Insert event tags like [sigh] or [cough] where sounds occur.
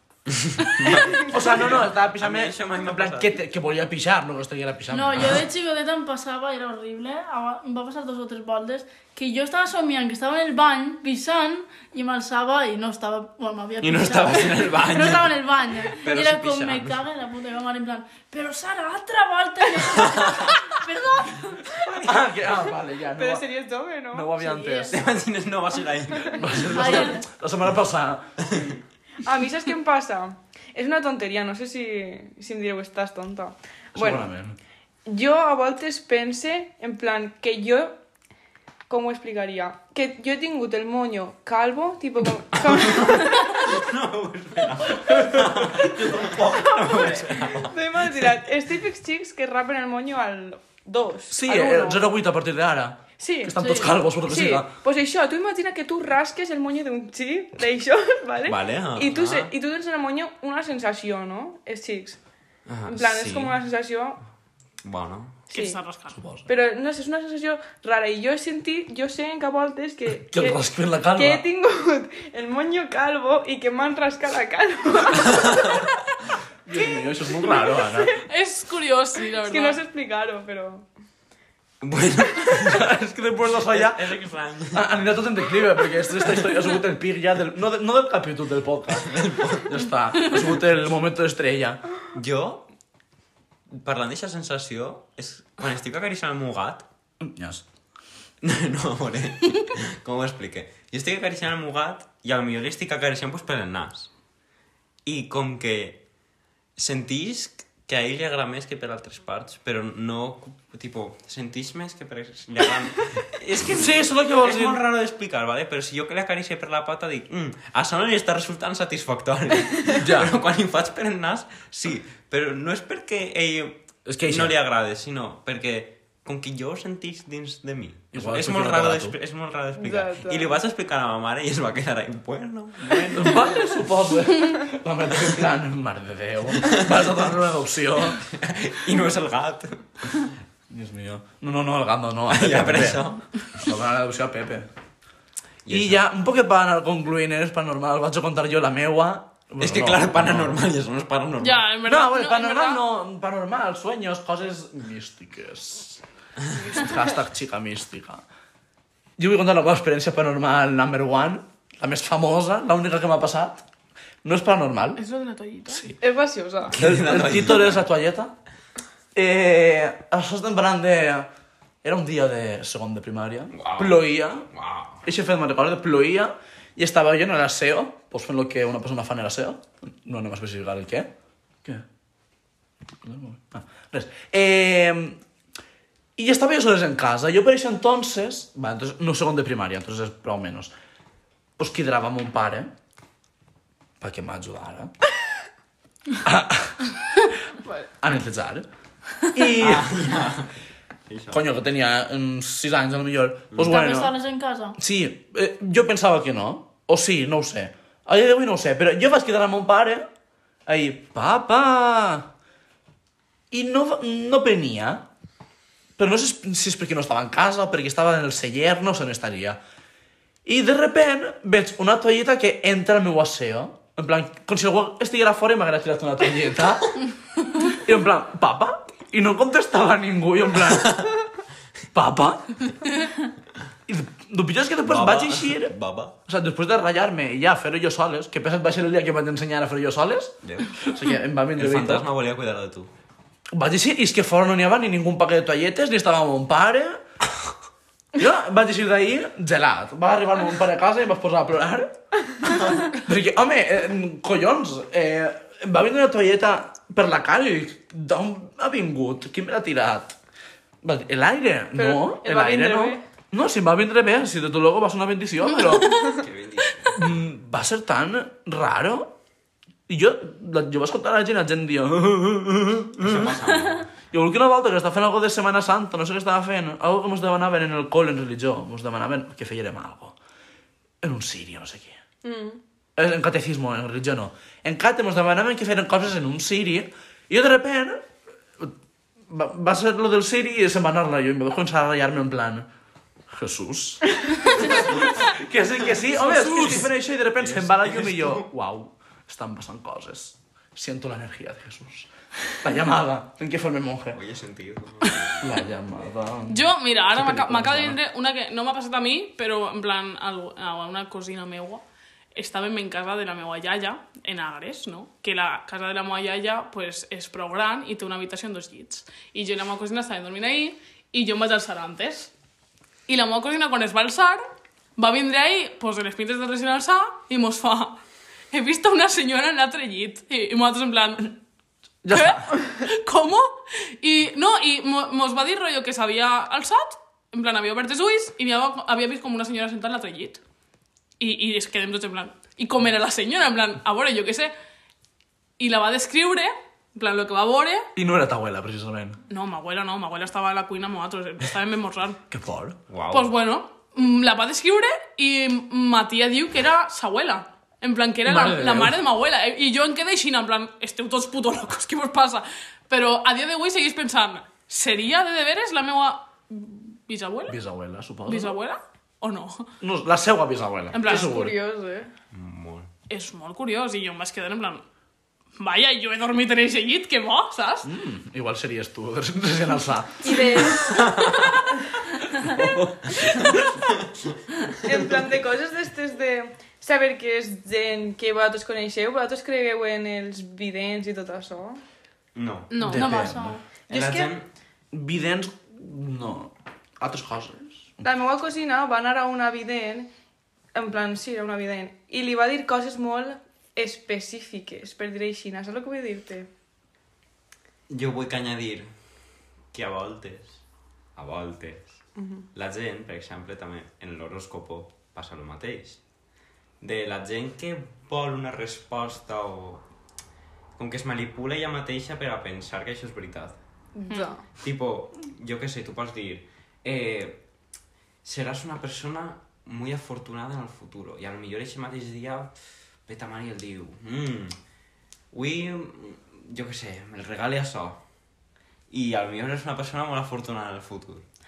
o sea, no, no, estava A pixant-me mi això mai m'ha en plan passat. que, te- que volia pixar, no que estiguera pixant. No, yo de chiquiteta me pasaba, era horrible, ama- me va a pasar dos o tres baldes, que yo estaba soñando, que estaba en el baño, pisando, y me alzaba y no estaba, bueno, me había I no pisado. estaves en [laughs] el baño. No estaba en el baño. Pero y sí era como, pisando. me caga en la puta cámara, en plan, pero Sara, otra balda. Y yo, [laughs] Perdón. [laughs] Ah, que, ah, vale, ja, no, Però ho- series jove, no? no ho havia entès. [laughs] T'imagines no va ser ahir. Ay, La setmana passada. A mi saps què em passa? És una tonteria, no sé si, si em direu estàs tonta. Bueno, Segurament. jo a voltes pense, en plan, que jo... Com ho explicaria? Que jo he tingut el moño calvo, tipo [laughs] com... com... T'ho he imaginat. Els típics xics que rapen el moño al 2. Sí, eh, al eh, el uno. 08 a partir d'ara. Sí, que estan sí. tots calvos, per lo que Sí, siga. pues això, tu imagina que tu rasques el moño d'un xic, d'això, [laughs] ¿vale? Vale, ah, I tu, se, ah. I tu tens en el moño una sensació, no? Els xics. Ah, En plan, és com una sensació... Ah, Bueno. [laughs] Que Sí. s'està rascant. Però no sé, és una sensació rara i jo he sentit, jo sé en cap voltes que... Que el rasquen la calva. Que he tingut el moño calvo i que m'han rascat la calva. Dios mío, això és molt raro, Anna. És curiós, sí, la És que no veritat. sé explicar-ho, però... Bueno, és que després d'això ja és estrany. ha- anirà tot en declive, perquè aquesta, esta història ha sigut el pic ja del... No, de, no del capítol del podcast. ja està, ha sigut el moment estrella. Jo, parlant d'aquesta sensació, és quan [laughs] estic acariciant el meu gat, Yes. No, amore. Com ho explique? jo estic acariciant el meu gat i a lo millor l'estic acariciant pues, per el nas. I com que sentís que a ell li agrada més que per altres parts, però no, tipo, sentís més que per... Li agrada... és que Sí, és el que vols és dir. molt raro d'explicar, ¿vale? però si jo que l'acaricie per la pata dic mm, a Sano li està resultant [laughs] satisfactori. Ja. Però quan li faig per el nas, sí. Però no és perquè ell És que això- no li agrada, sinó perquè com que jo ho sentís dins de mi. Igual, és, perquè molt no raro t'agrada a tu. d'expli- és molt raro d'explicar. Exacte. I li vas explicar a ma mare i es va quedar ahí, [laughs] bueno, bueno. Vale, [laughs] suposa. La mare en plan, mare de Déu, vas a donar una adopció. I no és el gat. Dios mío. No, no, no, el gando [laughs] no. a Ja, per Pepe. això. Va donar una adopció a Pepe. I I, això. ja, un poquet van al concluint, és paranormal, vaig a contar jo la meua. Bueno, és que, no, clar, no. paranormal, ja no és paranormal. [laughs] Ya, en verdad. No, bueno, en paranormal verdad- no, paranormal, sueños, coses místiques. Hashtag chica mística. Jo vull contar la meva experiència paranormal number one, la més famosa, l'única que m'ha passat. No és paranormal. ¿Es lo de la toallita? Sí. És graciosa. El, [laughs] el títol és la toalleta. Eh, això estem parlant de... Era un dia de segon de primària. Uau. Ploïa. Uau. Eixe fet me'n recordo, ploïa. I estava jo en la SEO, pues fent el que una persona fa en la SEO. No anem a especificar el què. Què? Ah, res. Eh, y estaba yo solos en casa. Yo por eso entonces... Va, entonces no segon de primaria, entonces prou menos. Pues quedava mon pare perquè m'ajudara [laughs] Ah, [laughs] a, a netejar. I, Ah. Això. [laughs] coño, que tenia 6 anys, a lo millor. Pues També bueno, estaves en casa? Sí, eh, jo pensava que no. O sí, no ho sé. A dia d'avui no ho sé, però jo vaig quedar amb mon pare ahir, papa! I no, va- no venia. Però no sé si- si és perquè no estava en casa o perquè estava en el celler, no sé on estaria. I de repent veig una toalleta que entra al meu asseo. En plan, com si algú estiguera fora i m'haguera tirat una toalleta. I en plan, papa? I no contestava ningú. I en plan, papa? I el pitjor és que després Baba. vaig eixir... Baba. O sigui, després de ratllar-me i ja fer-ho jo soles, que pesat va ser el dia que vaig ensenyar a fer-ho jo soles, Déu. o sigui, em va vindre El bé i tot. fantasma volia cuidar [laughs] de tu. Vaig dir, i és que fora no n'hi havia ni ningú paquet de toalletes, ni estava mon [laughs] pare. Jo vaig deixar d'ahir gelat. Va arribar mon pare a casa i em vaig posar a plorar. Perquè, home, eh, collons, eh, em va vindre una toalleta per la cara i dic, d'on ha vingut? Qui me l'ha tirat? Va dir, l'aire? Però No, et va l'aire vindre no. bé. No, si em va vindre bé, si de tot logo va ser una bendició, [laughs] però... Que bendició. Mm, va ser tan raro. I jo, la, jo vaig contar a la gent, la gent "Uh, dia... Això passa molt. Jo volia una volta que estava fent alguna de Semana Santa, no sé què estava fent, algo que mos demanaven en el col, en religió, mos demanaven que fèiem algo. En un sirio, no sé què. Mm. En catecismo, en religió no. En cate mos demanaven que feren coses en un siri, i jo de repent va, va ser lo del siri i se'n va anar la jo, i em va començar a ratllar-me en plan... Jesús. [laughs] que sí, que sí, home, és que estic fent això i de repent se'n va la llum i jo, uau, estan passant coses. Siento la energia de Jesús. La llamada. En què forme monje? Ho he sentit. La llamada. Yo, mira, Sí, ahora me pero acaba ¿cómo se de venir una que no me ha pasado a mí, pero en plan algo- a una cosina megua. Estaba en casa de la megua yaya, en Agres, ¿no? Que la casa de la megua yaya, pues, es pro gran y tiene una habitación dos llits. Y yo y la meva cosina estaven dormint ahí y yo em vaig alçar antes. I la meva cosina, quan es va alçar, va vindre ahir, pues, de les pintes de recién alçar, i mos fa... He visto una senyora en l'altre llit. I, i nosaltres, en plan... Ja està. ¿Qué? [laughs] ¿Cómo? Y no, y mo- mos va dir rollo que sabía al SAT, en plan, había obert els ulls i n'hi havia, havia vist com una senyora sentada en l'altre llit. I, I es quedem tots en plan, i com era la senyora? En plan, a veure, jo què sé. I la va descriure, en plan, lo que va veure... I no era ta abuela, precisament. No, ma abuela no, ma abuela estava a la cuina amb nosaltres, estàvem esmorzant. Que por. Uau. Pues bueno, mm, la va descriure i ma tia diu que era sa abuela. En plan, que era Mare la, de la Déu. mare de ma abuela. Eh, I jo en quedé aixina, en plan, esteu tots puto locos, [laughs] què vos passa? Però a dia d'avui seguís pensant, seria de deberes la meua bisabuela? Bisabuela, suposo. Bisabuela? O no? No, la seua bisabuela. En plan, que segur. Curiós, eh? Molt. És molt curiós i jo em vaig quedar en plan, vaya, jo he dormit en aquest llit, que bo, saps? Mm, igual series tu, [laughs] recent alçar. I de... [laughs] en plan de coses d'estes de saber que és gent que vosaltres coneixeu, vosaltres cregueu en els vidents i tot això? No. No, Depèn. no passa. Jo és La que gent... Vidents, no. Altres coses. la meva cosina va anar a una vident en plan, sí, era una evident, i li va dir coses molt específiques, per dir així, saps el que vull dir-te? Mm. Jo vull que añadir que a voltes, a voltes, la gent, per exemple, també en l'horòscopo passa el mateix. De la gent que vol una resposta o... Com que es manipula ella mateixa per a pensar que això és veritat. Ja. Tipo, yo qué sé, tú puedes decir, eh, serás una persona muy afortunada en el futuro. Y a lo mejor ese mateix dia, peta mal i el diu, mm, avui, mm, jo què sé, el regale això. I a lo mejor és una persona molt afortunada en el futur.